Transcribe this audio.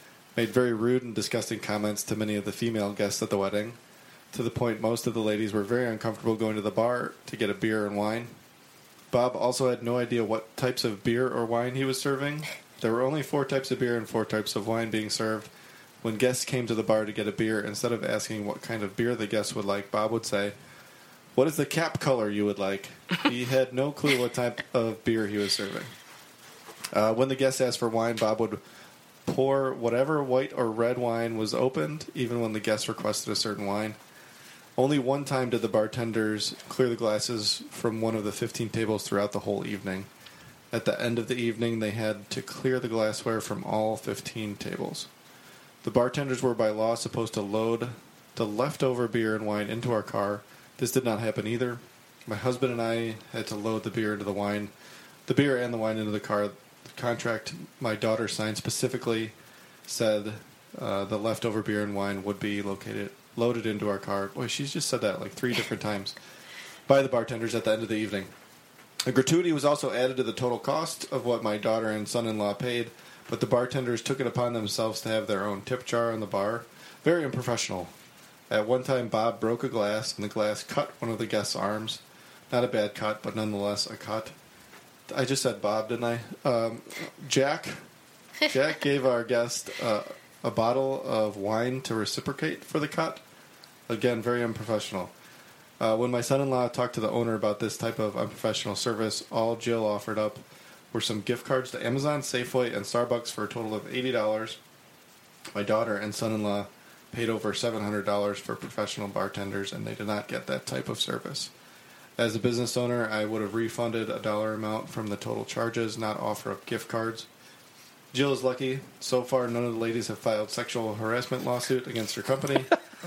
made very rude and disgusting comments to many of the female guests at the wedding, to the point most of the ladies were very uncomfortable going to the bar to get a beer and wine. Bob also had no idea what types of beer or wine he was serving. There were only four types of beer and four types of wine being served. When guests came to the bar to get a beer, instead of asking what kind of beer the guests would like, Bob would say, What is the cap color you would like? He had no clue what type of beer he was serving. Uh, when the guests asked for wine, Bob would pour whatever white or red wine was opened, even when the guests requested a certain wine. Only one time did the bartenders clear the glasses from one of the 15 tables throughout the whole evening. At the end of the evening, they had to clear the glassware from all 15 tables. The bartenders were by law supposed to load the leftover beer and wine into our car. This did not happen either. My husband and I had to load the beer into the wine, the beer and the wine into the car. The contract my daughter signed specifically said uh, the leftover beer and wine would be located loaded into our car. Boy, she's just said that like three different times by the bartenders at the end of the evening. A gratuity was also added to the total cost of what my daughter and son in law paid, but the bartenders took it upon themselves to have their own tip jar on the bar. Very unprofessional. At one time, Bob broke a glass, and the glass cut one of the guests' arms. Not a bad cut, but nonetheless a cut. I just said Bob, didn't I? Um, Jack. Jack gave our guest uh, a bottle of wine to reciprocate for the cut. Again, very unprofessional. Uh, when my son-in-law talked to the owner about this type of unprofessional service, all Jill offered up were some gift cards to Amazon, Safeway, and Starbucks for a total of eighty dollars. My daughter and son-in-law paid over seven hundred dollars for professional bartenders, and they did not get that type of service. As a business owner, I would have refunded a dollar amount from the total charges, not offer up gift cards. Jill is lucky. So far, none of the ladies have filed sexual harassment lawsuit against her company.